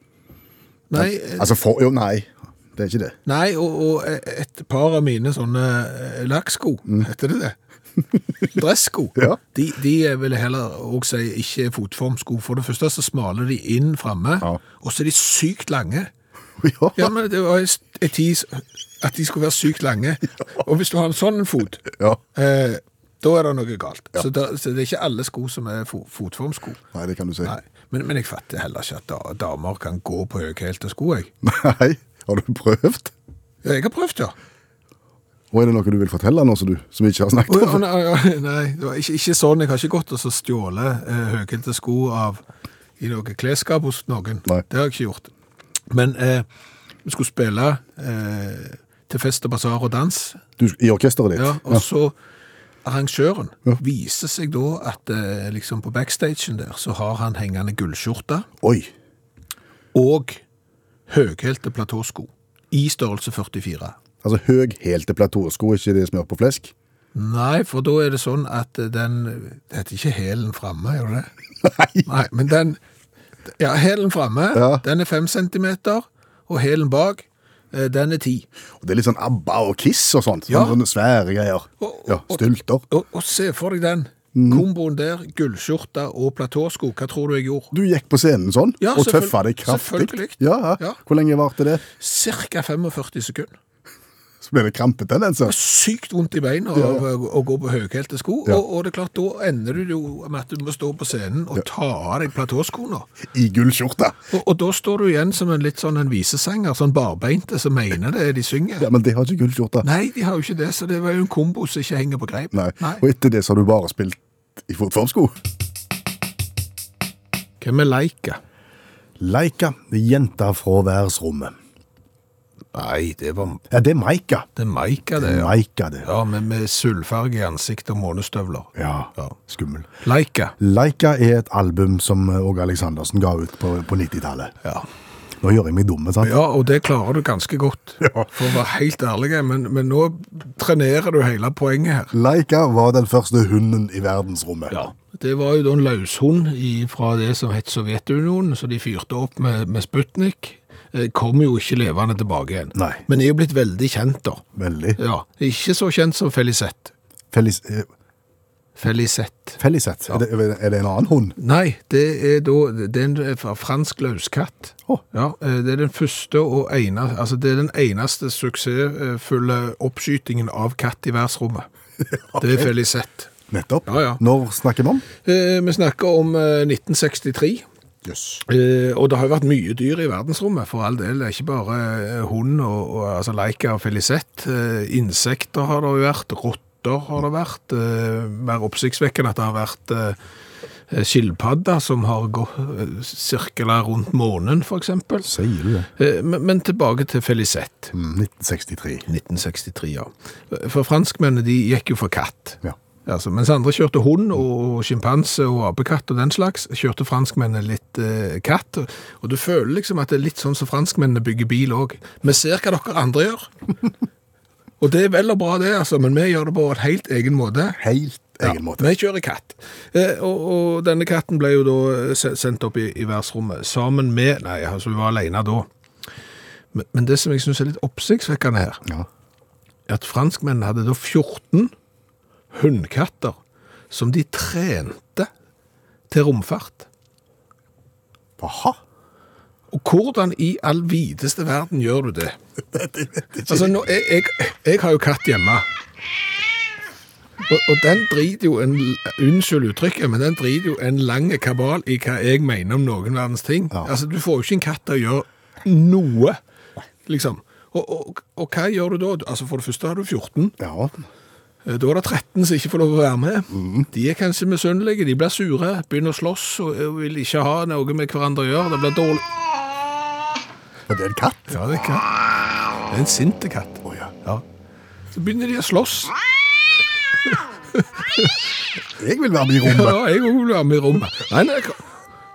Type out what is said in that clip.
Nei, eh, Altså, for, jo, nei. Det er ikke det. nei og, og et par av mine sånne eh, lakksko, heter det det? Dresssko. Mm. Ja. De, de vil jeg heller òg si ikke er fotformsko. For det første så smaler de inn framme, Ja. og så er de sykt lange. Ja, Ja, men det var en tid at de skulle være sykt lange. Og hvis du har en sånn fot, Ja. eh, da er det noe galt. Så, da, så det er ikke alle sko som er fo fotformsko. Nei, det kan du si. Nei. Men, men jeg fatter heller ikke at da, damer kan gå på høyhælte sko, jeg. Nei. Har du prøvd? Ja, jeg har prøvd, ja. Og er det noe du vil fortelle nå som, du, som vi ikke har Å, snakket ja, om? nei, ja, nei, det var ikke, ikke sånn. Jeg har ikke gått og så stjålet eh, høyhælte sko av i noe klesskap hos noen. Nei. Det har jeg ikke gjort. Men eh, vi skulle spille eh, til fest og basar og dans, Du, I orkesteret ditt? ja, og så arrangøren viser seg da at eh, liksom på backstagen der så har han hengende gullskjorte Oi. og høyhælte platåsko i størrelse 44. Altså høy helt til platåsko, ikke det smør på flesk? Nei, for da er det sånn at den Det heter ikke hælen framme, gjør det det? Nei. Nei, men den Ja, hælen framme, Ja. den er fem centimeter, og hælen bak, eh, den er ti. Og det er litt sånn ABBA og Kiss og sånt. Ja. Sånne svære greier. Og- Ja, og- Stylter. Og, og se for deg den. Mhm. Komboen der, gullskjorte og platåsko. Hva tror du jeg gjorde? Du gikk på scenen sånn, Ja, og selvfølgelig- tøffa deg kraftig. selvfølgelig. Ja, ja. Ja. Hvor lenge varte det? Cirka 45 sekunder. Så ble det krampetendenser. Sykt vondt i beina av eh, å- å gå på høyhælte sko. Ja. Og, og det er klart, da ender du jo med at du må stå på scenen og ta av deg platåskoene. I gullskjorte. Og, og da står du igjen som en litt sånn en visesanger, sånn barbeinte som mener det de synger. Ja, men det har ikke gullskjorte. Nei, de har jo ikke det, så det var jo en kombo som ikke henger på greip. Nei. Og etter det så har du bare spilt i fotformsko. Hvem er Leika? Leika, jenta fra verdensrommet. Nei, det var Ja, det er Maika. det er Maika, det. Ja, Leika, det. ja men med sølvfarge i ansikt og månestøvler. Ja, skummel. Leika. Leika er et album som eh, Åge Aleksandersen ga ut på, på 90-tallet. Ja. Nå gjør jeg meg dumme, sant? ja, og det klarer du ganske godt. For å være helt ærlig, men, men nå trenerer du hele poenget her. Leika var den første hunden i verdensrommet. Ja. Det var jo da en løshund i- fra det som het Sovjetunionen, så de fyrte opp med, med Sputnik. Eh, Kom jo ikke levende tilbake igjen. Nei. Men er jo blitt veldig kjent, da. Veldig. Ja, Ikke så kjent som Felicette. Felis, eh, Felicette. Felisette, er, det, er det en annen hund? Nei, det er da det er en eh, fra- fransk løskatt. Å. Ja, eh, det er den første og ene, altså det er den eneste suksessfulle oppskytingen av katt i verdensrommet. Det er Felicette. Nettopp. Ja, ja. Når snakker vi om? Eh, Vi snakker om eh, 1963. Jøss. Eh, og det har jo vært mye dyr i verdensrommet, for all del. Det er ikke bare eh, hund og, og altså leika og felisett. Eh, insekter har det jo vært, rotter har det vært. Eh, mer oppsiktsvekkende at det har vært eh, skilpadder som har gå, eh, sirkla rundt månen, f.eks. Sier du det? Eh, men, men tilbake til felisett. Mm, 1963. 1963, ja. For franskmennene de gikk jo for katt. Ja. Altså, mens andre kjørte hund og sjimpanse og apekatt og den slags, kjørte franskmennene litt eh, katt. Og du føler liksom at det er litt sånn som franskmennene bygger bil òg. Vi ser hva dere andre gjør. og det er vel og bra, det, altså, men vi gjør det på en helt egen måte. Helt egen måte. Vi kjører katt. Eh, og, og denne katten ble jo da eh, se- sendt opp i, i verdensrommet sammen med Nei, altså hun var alene da. Men, men det som jeg syns er litt oppsiktsvekkende her, Ja. er at franskmennene hadde da 14 hundkatter som de trente til romfart. Aha. Og hvordan i all videste verden gjør du det? Altså, nå, jeg, jeg, jeg har jo katt hjemme. Og, og den driter jo en Unnskyld uttrykket, men den driter jo en lang kabal i hva jeg mener om noen verdens ting. Ja. Altså, Du får jo ikke en katt til å gjøre noe, liksom. Og, og, og hva gjør du da? Altså, For det første har du 14. Ja. Eh, Da er det 13 som ikke får lov å være med. De er kanskje misunnelige, de blir sure, begynner å slåss og og vil ikke ha noe med hverandre å gjøre. Det blir dårlig. Og det er en katt? Ja, det er en katt. Det er en sinte katt. Å ja. Så begynner de å slåss. Jeg vil være med i Ja, rommet. jeg òg vil være med i rommet. Nei, nei, kom.